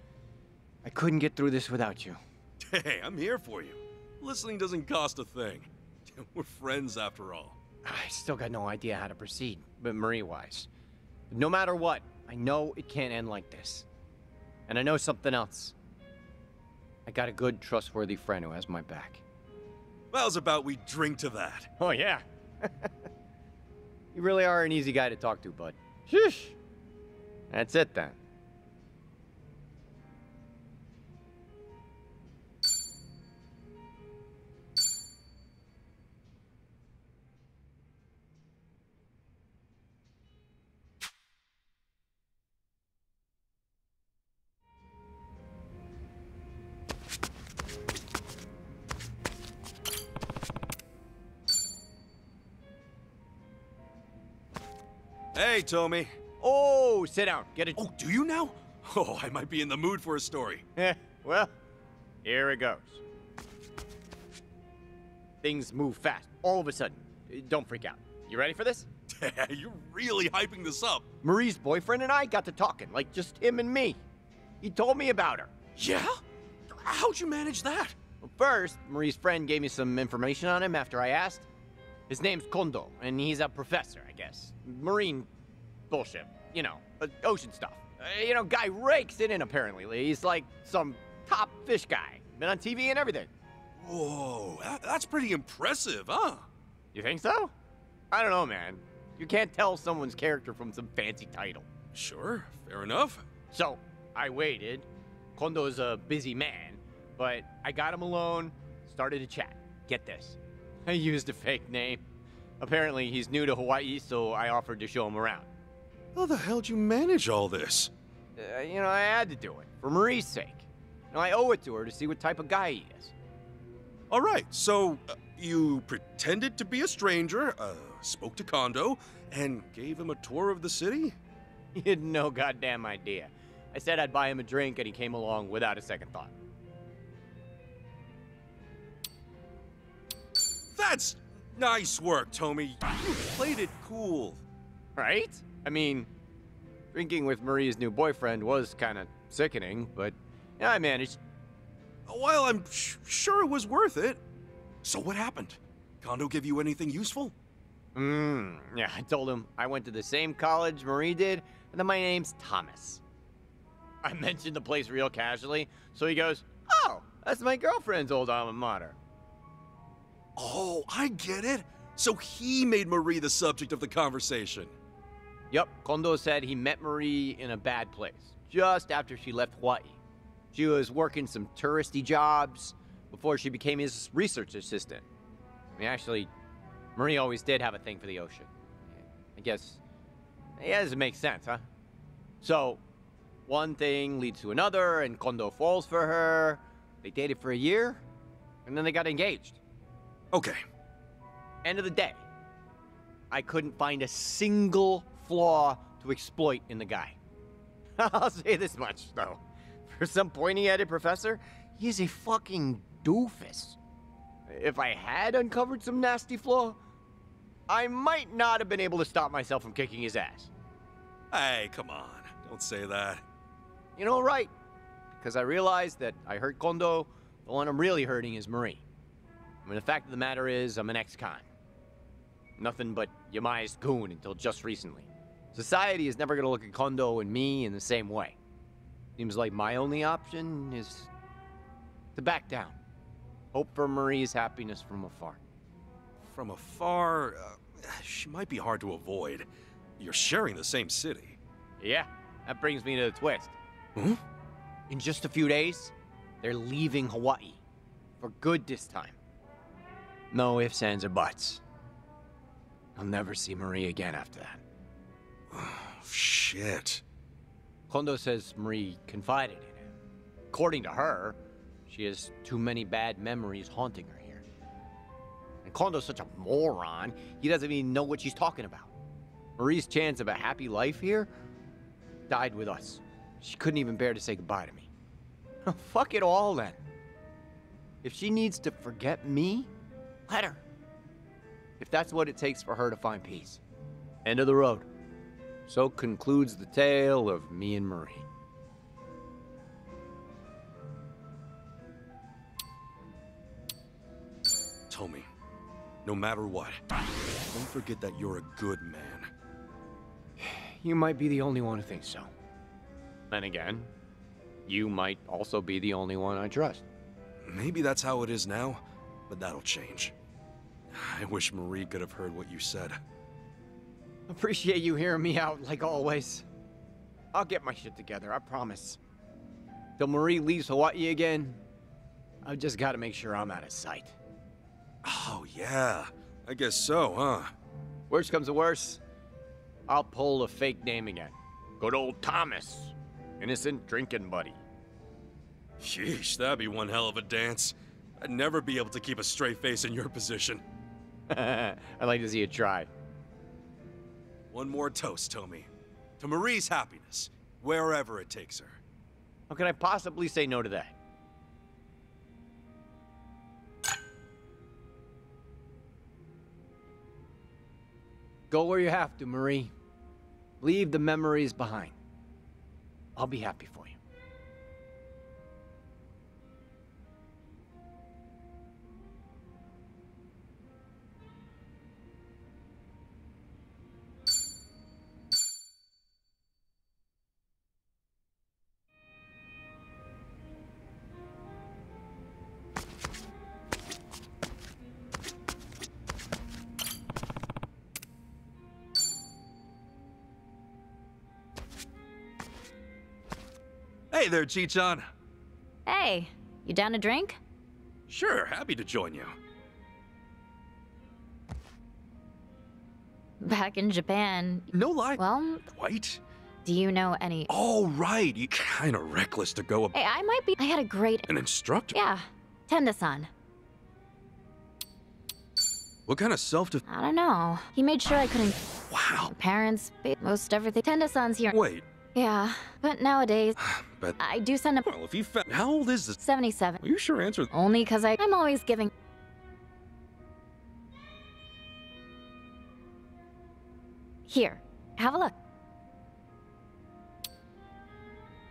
I couldn't get through this without you. Hey, I'm here for you. Listening doesn't cost a thing. We're friends after all. I still got no idea how to proceed, but Marie-wise. No matter what, I know it can't end like this. And I know something else. I got a good, trustworthy friend who has my back. How's about we drink to that? Oh, yeah. you really are an easy guy to talk to, bud. Sheesh. That's it then. Hey, Tommy. Oh, sit down. Get it. Oh, do you now? Oh, I might be in the mood for a story. Eh, well, here it goes. Things move fast, all of a sudden. Don't freak out. You ready for this? You're really hyping this up. Marie's boyfriend and I got to talking, like just him and me. He told me about her. Yeah? How'd you manage that? Well, first, Marie's friend gave me some information on him after I asked. His name's Kondo, and he's a professor, I guess. Marine bullshit. You know, uh, ocean stuff. Uh, you know, guy rakes it in, apparently. He's like some top fish guy. Been on TV and everything. Whoa, that's pretty impressive, huh? You think so? I don't know, man. You can't tell someone's character from some fancy title. Sure, fair enough. So, I waited. Kondo's a busy man, but I got him alone, started to chat. Get this. I used a fake name. Apparently, he's new to Hawaii, so I offered to show him around. How the hell'd you manage all this? Uh, you know, I had to do it, for Marie's sake. You know, I owe it to her to see what type of guy he is. All right, so uh, you pretended to be a stranger, uh, spoke to Kondo, and gave him a tour of the city? He had no goddamn idea. I said I'd buy him a drink, and he came along without a second thought. That's nice work, Tommy. You played it cool. Right? I mean, drinking with Marie's new boyfriend was kind of sickening, but yeah, I managed. While I'm sh- sure it was worth it. So what happened? Kondo give you anything useful? Mmm, yeah, I told him I went to the same college Marie did, and that my name's Thomas. I mentioned the place real casually, so he goes, Oh, that's my girlfriend's old alma mater. Oh, I get it. So he made Marie the subject of the conversation. Yep, Kondo said he met Marie in a bad place, just after she left Hawaii. She was working some touristy jobs before she became his research assistant. I mean, actually, Marie always did have a thing for the ocean. I guess, yeah, does it make sense, huh? So, one thing leads to another, and Kondo falls for her. They dated for a year, and then they got engaged. Okay, End of the day, I couldn't find a single flaw to exploit in the guy. I'll say this much, though. For some pointy headed professor, he is a fucking doofus. If I had uncovered some nasty flaw, I might not have been able to stop myself from kicking his ass. hey, come on. Don't say that. You know, right? Because I realized that I hurt Kondo, the one I'm really hurting is Marie. Mean, the fact of the matter is, I'm an ex-con. Nothing but Yamai's goon until just recently. Society is never gonna look at Kondo and me in the same way. Seems like my only option is to back down. Hope for Marie's happiness from afar. From afar, uh, she might be hard to avoid. You're sharing the same city. Yeah, that brings me to the twist. Huh? In just a few days, they're leaving Hawaii. For good this time. No ifs, ands, or buts. I'll never see Marie again after that. Oh, Shit. Kondo says Marie confided in him. According to her, she has too many bad memories haunting her here. And Kondo's such a moron, he doesn't even know what she's talking about. Marie's chance of a happy life here died with us. She couldn't even bear to say goodbye to me. Fuck it all then. If she needs to forget me, let her. If that's what it takes for her to find peace. End of the road. So concludes the tale of me and Marie. Tommy, no matter what, don't forget that you're a good man. You might be the only one who thinks so. Then again, you might also be the only one I trust. Maybe that's how it is now, but that'll change. I wish Marie could have heard what you said. Appreciate you hearing me out, like always. I'll get my shit together, I promise. Till Marie leaves Hawaii again, I've just gotta make sure I'm out of sight. Oh, yeah. I guess so, huh? Worst comes to worst, I'll pull a fake name again. Good old Thomas. Innocent drinking buddy. Sheesh, that'd be one hell of a dance. I'd never be able to keep a straight face in your position. I'd like to see you try. One more toast, Tommy. To Marie's happiness, wherever it takes her. How can I possibly say no to that? Go where you have to, Marie. Leave the memories behind. I'll be happy for you. There, Chichan. Hey, you down to drink? Sure, happy to join you. Back in Japan. No lie. Well, White? do you know any. Oh, right. You kind of reckless to go. Hey, I might be. I had a great. An instructor? Yeah, Tenda-san. What kind of self def- I don't know. He made sure I couldn't. Wow. Parents, most everything. Tenda-san's here. Wait, Yeah, but nowadays, but. I do send him Well, if he fa- How old is this? 77. Will you sure answer? Only because I. I'm always giving. Here, have a look.